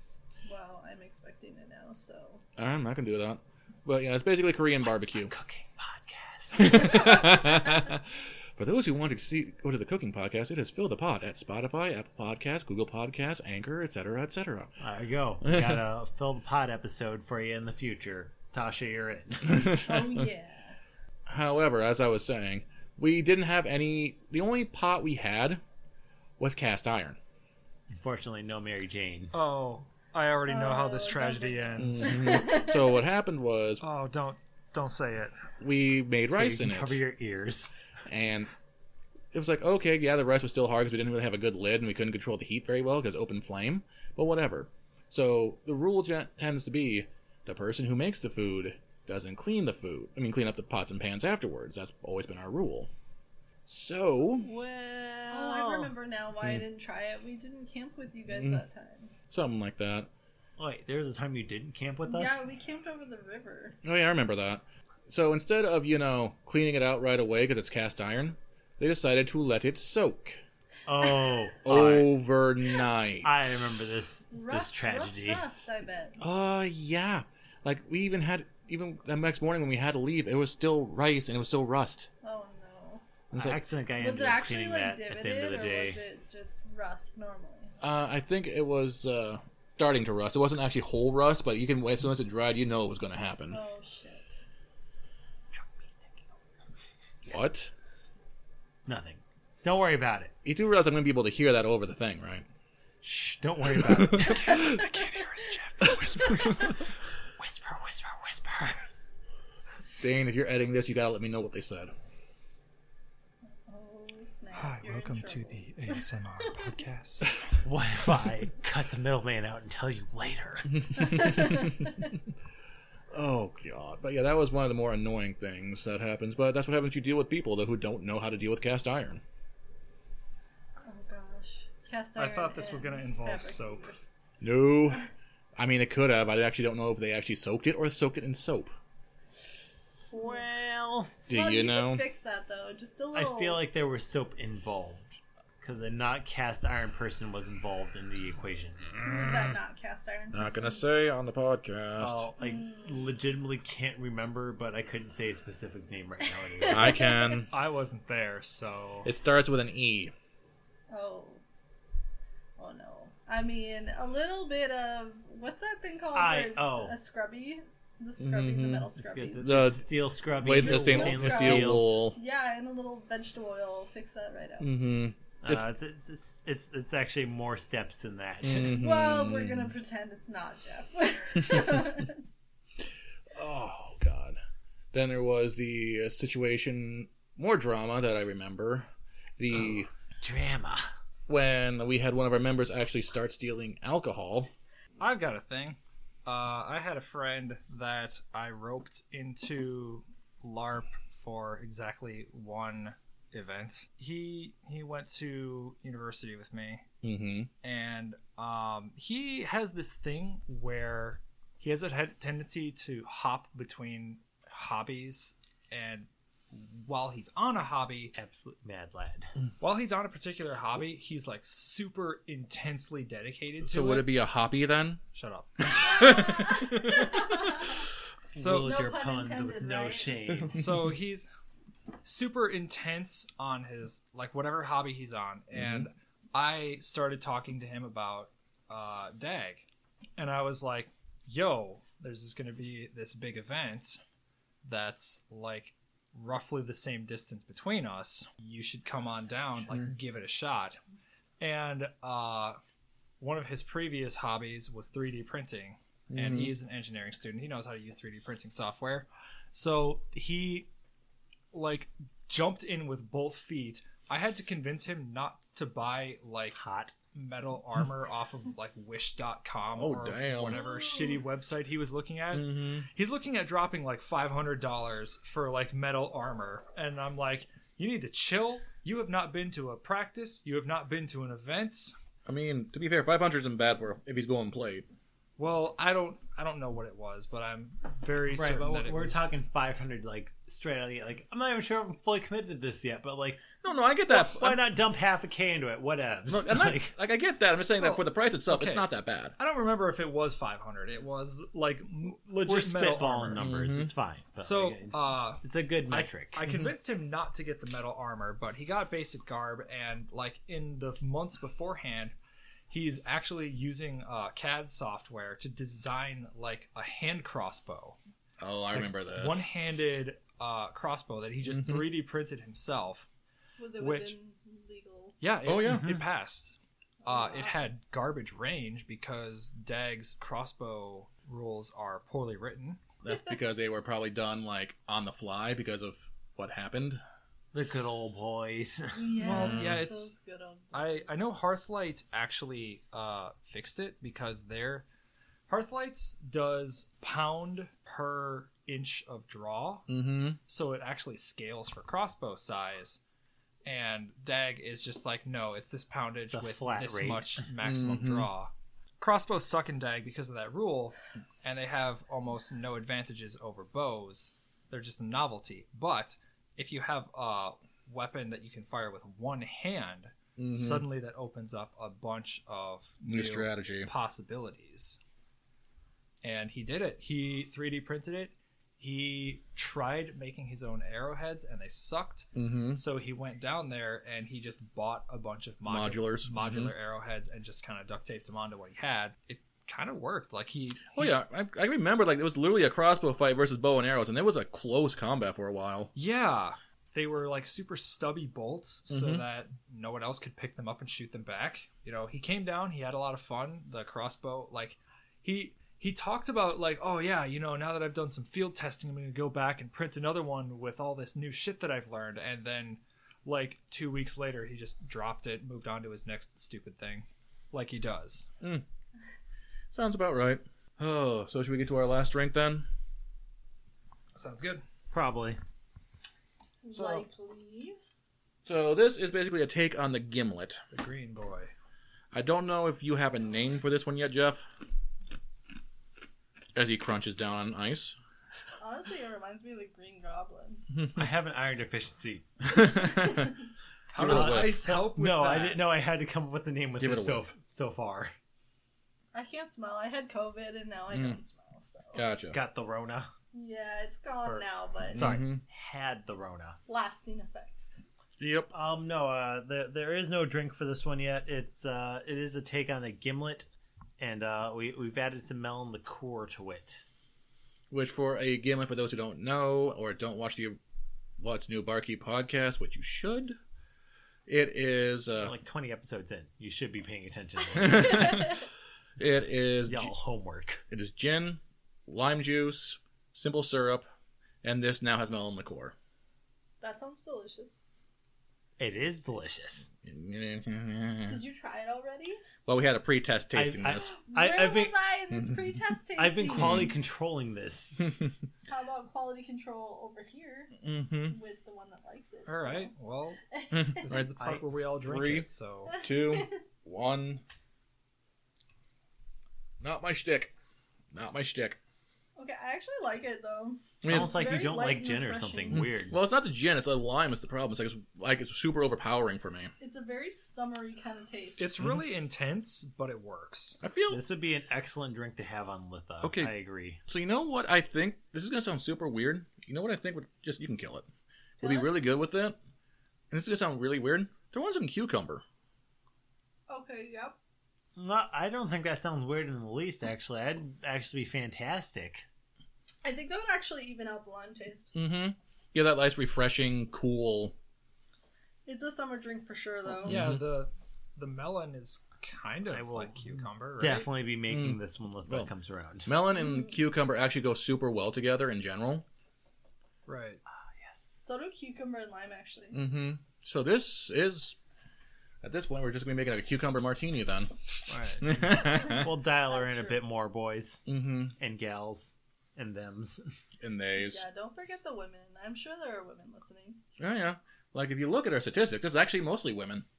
Well, I'm expecting it now, so I'm not gonna do that. But yeah, it's basically Korean barbecue. Cooking podcast. For those who want to see, go to the cooking podcast, it is Fill the Pot at Spotify, Apple Podcasts, Google Podcasts, Anchor, etc., etc. there you go. We got a filled pot episode for you in the future. Tasha, you're it. oh yeah. However, as I was saying, we didn't have any. The only pot we had was cast iron. Unfortunately, no Mary Jane. oh, I already know how this Oh, don't tragedy ends. Mm-hmm. so what happened was Oh, don't don't say it. we made So you rice can in it, cover your ears. and it was like okay, yeah, the rice was still hard because we didn't really have a good lid and we couldn't control the heat very well because open flame. But whatever. So the rule gen- tends to be the person who makes the food doesn't clean the food. I mean, clean up the pots and pans afterwards. That's always been our rule. So Well, Oh, I remember now why Hmm. I didn't try it. We didn't camp with you guys that time. something like that. Wait, there was a time you didn't camp with us. Yeah, we camped over the river. Oh yeah, I remember that. So instead of you know cleaning it out right away because it's cast iron, they decided to let it soak Oh, alright. overnight. I remember this this Rust, tragedy. Rust, rust, I bet. Uh yeah, like we even had even the next morning when we had to leave, it was still rice and it was still rust. Oh no. And it's I like, accident guy Was ended it up actually cleaning like that at the end of divoted the or day. was it just rust normally? uh, I think it was uh, starting to rust. It wasn't actually whole rust, but you can as soon as it dried, you know it was going to happen. Oh shit. What? Nothing. Don't worry about it. You do realize I'm going to be able to hear that over the thing, right? Shh, don't worry about it. Whisper, whisper, whisper. Dane, if you're editing this, you got to let me know what they said. Hi, You're in welcome to trouble. the ASMR podcast. What if I cut the middleman out and tell you later? Oh god. But yeah, that was one of the more annoying things that happens. But that's what happens. You deal with people that who don't know how to deal with cast iron. Oh gosh. Cast I iron thought this was and gonna involve fabric soap. scissors. No, I mean it could have. I actually don't know if they actually soaked it or soaked it in soap. Well, Do well, you could know? fix that though. Just a I little. feel like there was soap involved because a not cast iron person was involved in the equation. was that not cast iron? Mm-hmm. Not gonna person? say on the podcast. Oh, I legitimately can't remember, but I couldn't say a specific name right now. Anyway. I can. I wasn't there, so It starts with an E. Oh. Oh no. I mean, a little bit of what's that thing called? I- where it's oh. a scrubby, the scrubby, Mm-hmm. the metal scrubbies. The- the steel scrubby, Wait, the Steel stain- wool the scrubs. steel wool. Yeah, and a little vegetable oil. Fix that right Mm-hmm. up. Uh, it's, it's, it's, it's, it's actually more steps than that. Well, we're Mm-hmm. gonna pretend it's not Jeff. Oh God! Then there was the uh, situation, more drama that I remember. The Drama. when we had one of our members actually start stealing alcohol. I've got a thing. Uh, I had a friend that I roped into LARP for exactly one event. He he went to university with me, Mm-hmm. and um, he has this thing where he has a head- tendency to hop between hobbies, and while he's on a hobby, Absolute mad lad. while he's on a particular hobby, he's like super intensely dedicated to So would it be a hoppy then? Shut up. So, So- Wield No your pun puns with intended, no right? shame. so he's super intense on his like whatever hobby he's on and i started talking to him about uh dag and i was like yo there's just gonna be this big event that's like roughly the same distance between us you should come on down like give it a shot and uh one of his previous hobbies was 3d printing Mm-hmm. and he's an engineering student he knows how to use 3d printing software so he like jumped in with both feet. I had to convince him not to buy like Hot. metal armor off of like wish.com Oh, or damn. Mm-hmm. whatever shitty website he was looking at. He's looking at dropping like $500 for like metal armor and I'm like, "You need to chill. You have not been to a practice. You have not been to an event." I mean, to be fair, five hundred isn't bad for if he's going plate. Well, I don't I don't know what it was, but I'm very Right, certain but that we're, it we're was- talking 500, like, straight out of the gate. Like, I'm not even sure if I'm fully committed to this yet, but, like, No, no, I get that. why not dump half a K into it? Whatevs. No, I'm not- like, like Oh, I get that. I'm just saying that for the price itself, it's okay. not that bad. I don't remember if it was 500. It was like m- legit we're metal spitballing armor. numbers. Mm-hmm. It's fine. But, So, like, it's, uh, it's a good metric. I convinced him not to get the metal armor, but he got basic garb, and like in the months beforehand, he's actually using uh, CAD software to design like a hand crossbow, Oh, I remember this. one-handed uh, crossbow that he just Mm-hmm. 3D printed himself. was it within Which- legal? Yeah. It, Oh, yeah. It passed. Uh, it had garbage range because Dag's crossbow rules are poorly written. That's because they were probably done like on the fly because of what happened. the good old boys. Yeah, Well, yeah, those it's- good old- I I know Hearthlight actually uh, fixed it because their Hearthlights does pound per inch of draw, Mm-hmm. so it actually scales for crossbow size. And Dag is just like, no, it's this poundage The with flat this rate. Mm-hmm. much maximum draw. Crossbows suck in Dag because of that rule, and they have almost no advantages over bows. They're just a novelty. But if you have a weapon that you can fire with one hand, suddenly that opens up a bunch of Mm-hmm. New strategy. possibilities. And he did it. He 3D printed it. He tried making his own arrowheads and they sucked. Mm-hmm. So he went down there and he just bought a bunch of modu- Modulars. Mm-hmm. modular arrowheads and just kind of duct taped them onto what he had. It kind of worked. Like he, Oh yeah, I, I remember like it was literally a crossbow fight versus bow and arrows, and it was a close combat for a while. yeah, they were like super stubby bolts Mm-hmm. so that no one else could pick them up and shoot them back. You know, he came down. He had a lot of fun. The crossbow, like he he talked about like oh yeah you know now that i've done some field testing i'm going to go back and print another one with all this new shit that i've learned and then like two weeks later, he just dropped it, moved on to his next stupid thing, like he does. Sounds about right. Oh, so should we get to our last drink then? Sounds good. Probably. Likely. So this is basically a take on the gimlet. The green boy. I don't know if you have a name for this one yet, Jeff. As he crunches down on ice. Honestly, it reminds me of the Green Goblin. I have an iron deficiency. How Give it does a whiff. ice help? With no, I that? didn't. No, I had to come up with a name with Give it this a so whiff. so far. I can't smell. I had COVID and now I don't smell. So Gotcha. Got the Rona. yeah, it's gone Or- now, but Sorry, Mm-hmm. had the Rona. lasting effects. Yep. Um, no, uh, there, there is no drink for this one yet. It's uh, it is a take on a gimlet, and uh, we we've added some melon liqueur to it. Which for a gimlet, for those who don't know or don't watch the What's New Barkeep podcast, which you should, it is uh, like 20 episodes in, you should be paying attention. it is Y'all homework. it is gin, lime juice, simple syrup, and this now has melon liqueur. That sounds delicious. It is delicious. Did you try it already? Well, we had a pre-test I- tasting I- this. Mm. I, Where I've was been I in this pre-test tasting? I've been quality controlling this. How about quality control over here Mm-hmm. with the one that likes it? All right. most? Well, this Right. is the part I- where we all drink three. it. So Two, one. Not my shtick. Not my shtick. Okay, I actually like it though. I mean, Almost like you very don't light like and gin or refreshing. something weird. Well, it's not the gin; it's the lime. It's the problem. It's like it's like it's super overpowering for me. It's a very summery kind of taste. it's really intense, but it works. I feel This would be an excellent drink to have on Litha. Okay. I agree. so. You know what I think? This is gonna sound super weird. You know what I think? Would just you can kill it. Would be Kill it? really good with that. And this is gonna sound really weird. Throw in some cucumber. okay. Yep. No, I don't think that sounds weird in the least, actually. I'd actually be fantastic. I think that would actually even out the lime taste. Mm-hmm. Yeah, that nice, refreshing, cool. It's a summer drink for sure though. Yeah, Uh, the the melon is kind I of will like cucumber. Right? Definitely be Hmm. making this when Litha Well, comes around. Melon and cucumber actually go super well together in general. Right. So do cucumber and lime actually. Mm-hmm. So this is at this point we're just gonna be making a cucumber martini then. Right. We'll dial her That's in true. a bit more, boys Mm-hmm. and gals and thems. In these. Yeah. Don't forget the women. I'm sure there are women listening. Yeah, yeah. Like if you look at our statistics, this is actually mostly women.